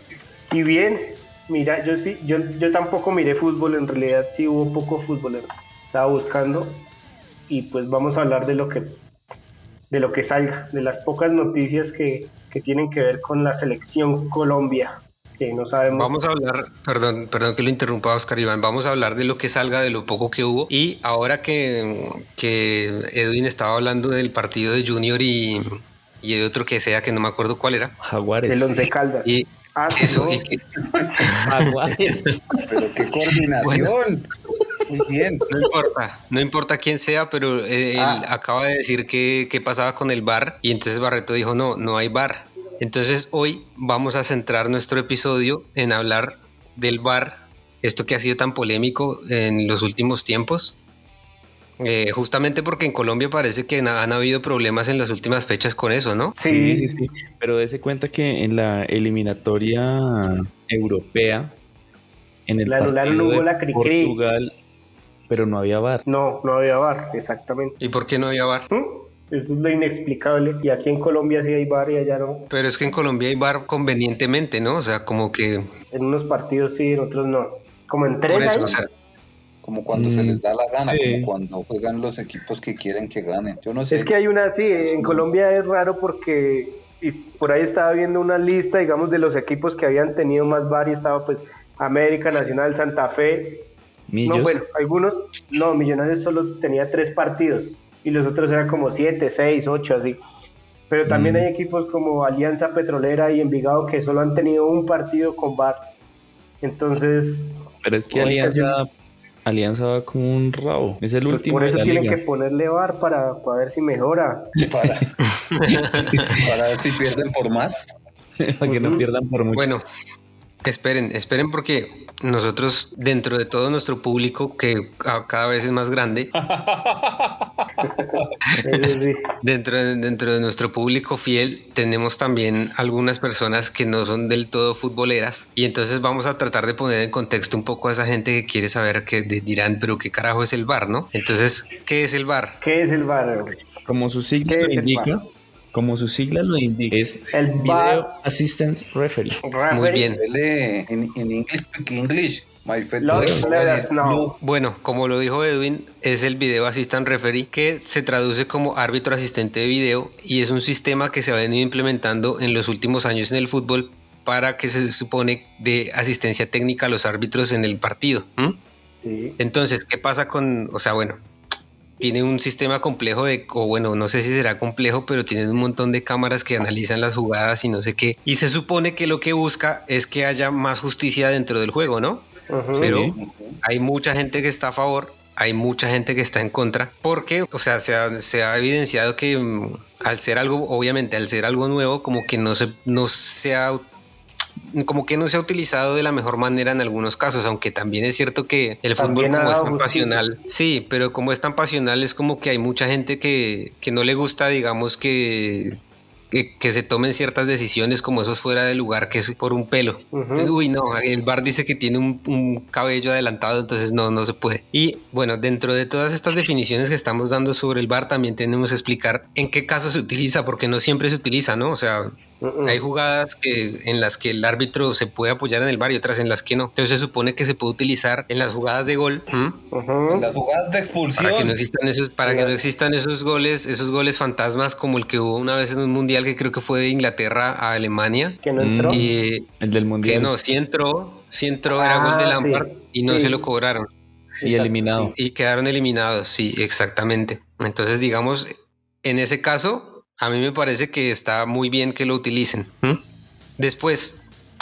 Y bien, mira, yo sí, yo, yo tampoco miré fútbol, en realidad sí hubo poco fútbol, estaba buscando y pues vamos a hablar de lo que de lo que salga, de las pocas noticias que, que tienen que ver con la selección Colombia, que no sabemos. Vamos a hablar, perdón, perdón que lo interrumpa Oscar Iván, vamos a hablar de lo que salga, de lo poco que hubo. Y ahora que, que Edwin estaba hablando del partido de Junior y, y de otro que sea, que no me acuerdo cuál era. Jaguares. del Once Caldas. Y Ah, eso, no. y que- Jaguares. Pero qué coordinación. Muy bien. no importa, no importa quién sea, pero eh, él Ah. acaba de decir que, que pasaba con el bar y entonces Barreto dijo, no, no hay bar. Entonces hoy vamos a centrar nuestro episodio en hablar del bar, esto que ha sido tan polémico en los últimos tiempos. Eh, justamente porque en Colombia parece que han habido problemas en las últimas fechas con eso, ¿no? Sí, sí, sí. Pero dése cuenta que en la eliminatoria europea, en el anularon partido de gol a Cricri. Portugal, pero no había VAR. No, no había bar, exactamente. ¿Y por qué no había bar? ¿Mm? Eso es lo inexplicable. Y aquí en Colombia sí hay bar y allá no. Pero es que en Colombia hay bar convenientemente, ¿no? O sea, como que En unos partidos sí, en otros no. Como en tres por eso, o sea, Como cuando Mm, se les da la gana, sí. como cuando juegan los equipos que quieren que ganen. Yo no sé. Es que hay una sí, en Sí. Colombia es raro porque y por ahí estaba viendo una lista, digamos, de los equipos que habían tenido más bar y estaba pues América, Nacional, Santa Fe. Millos. No, bueno, algunos, no, Millonarios solo tenía tres partidos y los otros eran como siete, seis, ocho, así. Pero también Mm. hay equipos como Alianza Petrolera y Envigado que solo han tenido un partido con bar. Entonces, Pero es que Alianza, Alianza va como un rabo. Es el pues último por eso de la tienen liga. que ponerle bar para, para ver si mejora. Para, para ver si pierden por más. para que no pierdan por mucho. bueno, Esperen, esperen porque nosotros dentro de todo nuestro público que cada vez es más grande, dentro, de, dentro de nuestro público fiel tenemos también algunas personas que no son del todo futboleras y entonces vamos a tratar de poner en contexto un poco a esa gente que quiere saber que dirán, pero qué carajo es el bar, ¿no? Entonces, ¿qué es el bar? ¿Qué es el bar? Como su sigla lo indica, como su sigla lo indica, es el Video Assistance Referee. Muy bien. En, en My no. Bueno, como lo dijo Edwin, es el Video Assistant Referee que se traduce como árbitro asistente de video y es un sistema que se ha venido implementando en los últimos años en el fútbol para que se supone de asistencia técnica a los árbitros en el partido. Sí. Entonces, ¿qué pasa con, o sea, bueno, tiene un sistema complejo de, o bueno, no sé si será complejo, pero tiene un montón de cámaras que analizan las jugadas y no sé qué. Y se supone que lo que busca es que haya más justicia dentro del juego, ¿no? Pero hay mucha gente que está a favor, hay mucha gente que está en contra, porque, o sea, se ha, se ha evidenciado que mm, al ser algo, obviamente, al ser algo nuevo, como que no se, no se ha como que no se ha utilizado de la mejor manera en algunos casos, aunque también es cierto que el fútbol como es tan pasional, sí, pero como es tan pasional es como que hay mucha gente que, que no le gusta, digamos, que que, se tomen ciertas decisiones como esos fuera de lugar que es por un pelo. uy, no, el bar dice que tiene un, cabello adelantado, entonces no, no se puede. Y bueno, dentro de todas estas definiciones que estamos dando sobre el bar, también tenemos que explicar en qué caso se utiliza, porque no siempre se utiliza, ¿no? O sea, hay jugadas que, en las que el árbitro se puede apoyar en el bar y otras en las que no. Entonces se supone que se puede utilizar en las jugadas de gol. En las jugadas de expulsión. Para que no existan esos, para que no existan esos goles, esos goles fantasmas como el que hubo una vez en un mundial que creo que fue de Inglaterra a Alemania. Que no entró. Y, el del mundial. Que no, sí entró, sí entró, era gol de ah, Lampard y no se lo cobraron. Y eliminado. Y quedaron eliminados, sí, exactamente. Entonces, digamos, en ese caso, a mí me parece que está muy bien que lo utilicen. Después,